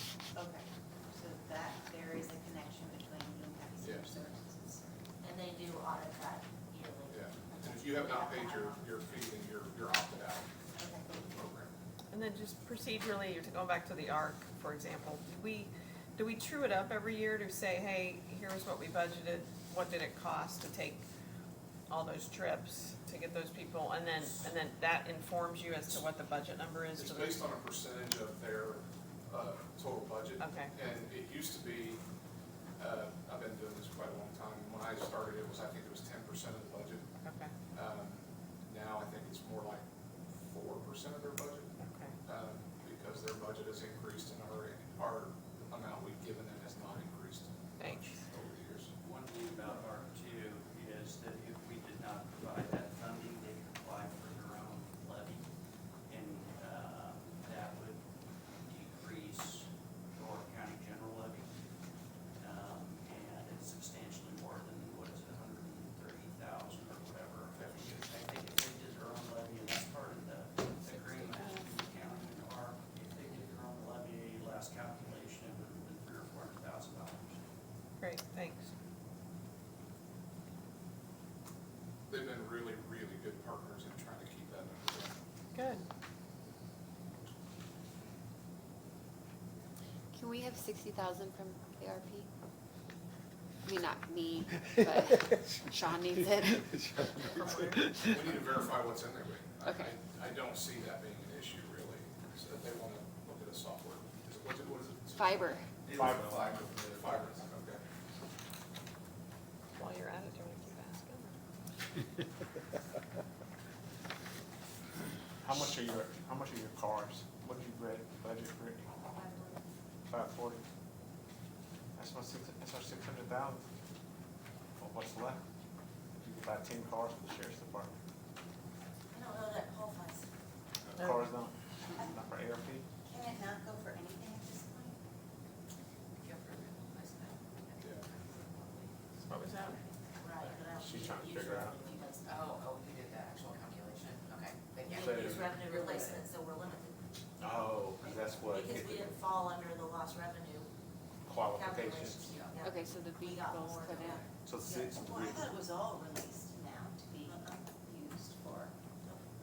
Okay, so that, there is a connection between Boone County Senior Yes. Services and CERTA. And they do audit that yearly. Yeah, and if you have not paid your, your fee, then you're, you're opted out of Okay. the program. And then just procedurally, you're going back to the ARC, for example, do we, do we true it up every year to say, hey, here's what we budgeted, what did it cost to take all those trips to get those people, and then, and then that informs you as to what the budget number is It's for those? based on a percentage of their, uh, total budget. Okay. And it used to be, uh, I've been doing this quite a long time, when I started, it was, I think it was ten percent of the budget. Okay, Um, now I think it's more like four percent of their budget, okay. um, because their budget has increased and our, our amount we've given them has not increased much Thanks. over the years. One thing about ARC two is that if we did not provide that funding, they could apply for their own levy. And, uh, that would decrease our county general levy. Um, and it's substantially more than, what is it, hundred and thirty thousand or whatever. I think, it- I think if they did their own levy, and that's part of the agreement between the county and ARC, if they did their own levy, last calculation, it would have been three or four hundred thousand dollars. Great, thanks. They've been really, really good partners in trying to keep that under control. Good. Can we have sixty thousand from ARP? I mean, not me, but Sean needs it. We need to verify what's in there, but I, Okay. I- I don't see that being an issue really, so if they wanna look at a software, is it, what is it- what is it? Fiber. It was Fiber. Fiber, fiber, okay. While you're at it, do you want to keep asking? How much are your, how much are your cars? What did you bud- budget for? Five forty? That's my six, that's our six hundred thousand. What's left? You could buy ten cars for the sheriff's department. I don't know that qualifies. No. Cars don't, not for ARP? Can it not go for anything at this point? What was that? Right, but I don't She's think trying to usually figure out. he does that. Oh, oh, you did the actual calculation, okay, but yeah. We use revenue replacement, so we're limited, Oh, 'cause that's what because we didn't fall under the lost revenue qualifications. calculation. Yeah. Okay, so the We got vehicles more put than in. that. So six, Well, I thought it was all released. Uh-huh.